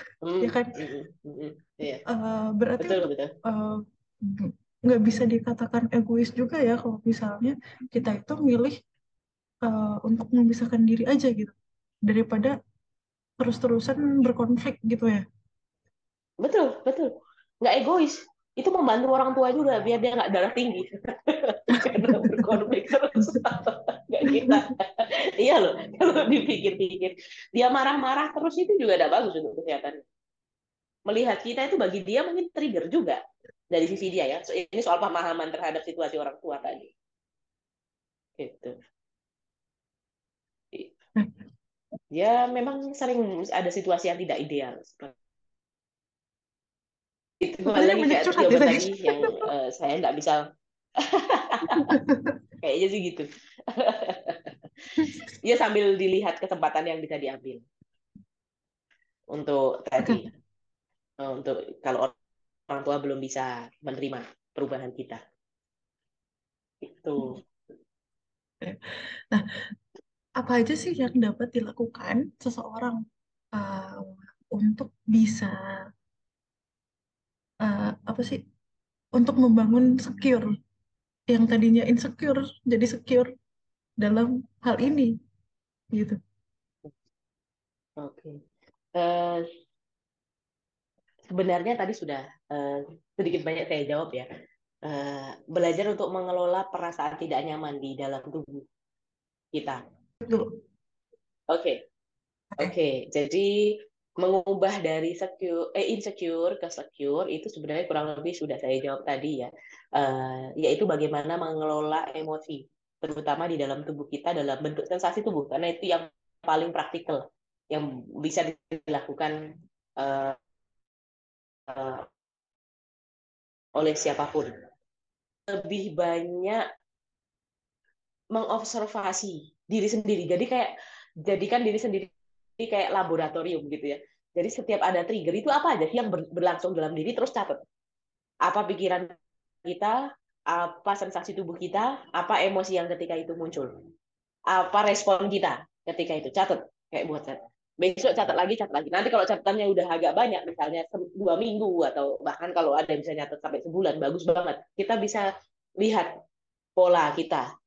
mm, ya kan mm, mm, yeah. uh, berarti betul, betul. Uh, nggak bisa dikatakan egois juga ya kalau misalnya kita itu milih uh, untuk memisahkan diri aja gitu. Daripada terus-terusan berkonflik gitu ya. Betul betul. Nggak egois. Itu membantu orang tua juga biar dia nggak darah tinggi. Karena berkonflik terus. Nggak kita. Iya loh kalau dipikir-pikir. Dia marah-marah terus itu juga tidak bagus untuk kesehatan. Melihat kita itu bagi dia mungkin trigger juga dari sisi dia ya. So, ini soal pemahaman terhadap situasi orang tua tadi. Gitu. Ya memang sering ada situasi yang tidak ideal. Itu lagi kayak jawaban tadi yang uh, saya nggak bisa. Kayaknya sih gitu. ya sambil dilihat kesempatan yang bisa diambil untuk tadi untuk kalau orang tua belum bisa menerima perubahan kita. Itu. Nah, apa aja sih yang dapat dilakukan seseorang uh, untuk bisa uh, apa sih untuk membangun secure yang tadinya insecure jadi secure dalam hal ini gitu. Oke. Okay. Uh, eh, sebenarnya tadi sudah uh, sedikit banyak saya jawab ya. Uh, belajar untuk mengelola perasaan tidak nyaman di dalam tubuh kita. Oke, okay. oke. Okay. Jadi mengubah dari secure, eh, insecure ke secure itu sebenarnya kurang lebih sudah saya jawab tadi ya, uh, yaitu bagaimana mengelola emosi, terutama di dalam tubuh kita dalam bentuk sensasi tubuh, karena itu yang paling praktikal, yang bisa dilakukan uh, uh, oleh siapa pun. Lebih banyak mengobservasi diri sendiri. Jadi kayak jadikan diri sendiri kayak laboratorium gitu ya. Jadi setiap ada trigger itu apa aja yang berlangsung dalam diri terus catat. Apa pikiran kita, apa sensasi tubuh kita, apa emosi yang ketika itu muncul. Apa respon kita ketika itu catat kayak buat catat besok catat lagi catat lagi. Nanti kalau catatannya udah agak banyak misalnya dua minggu atau bahkan kalau ada yang bisa nyatet sampai sebulan bagus banget. Kita bisa lihat pola kita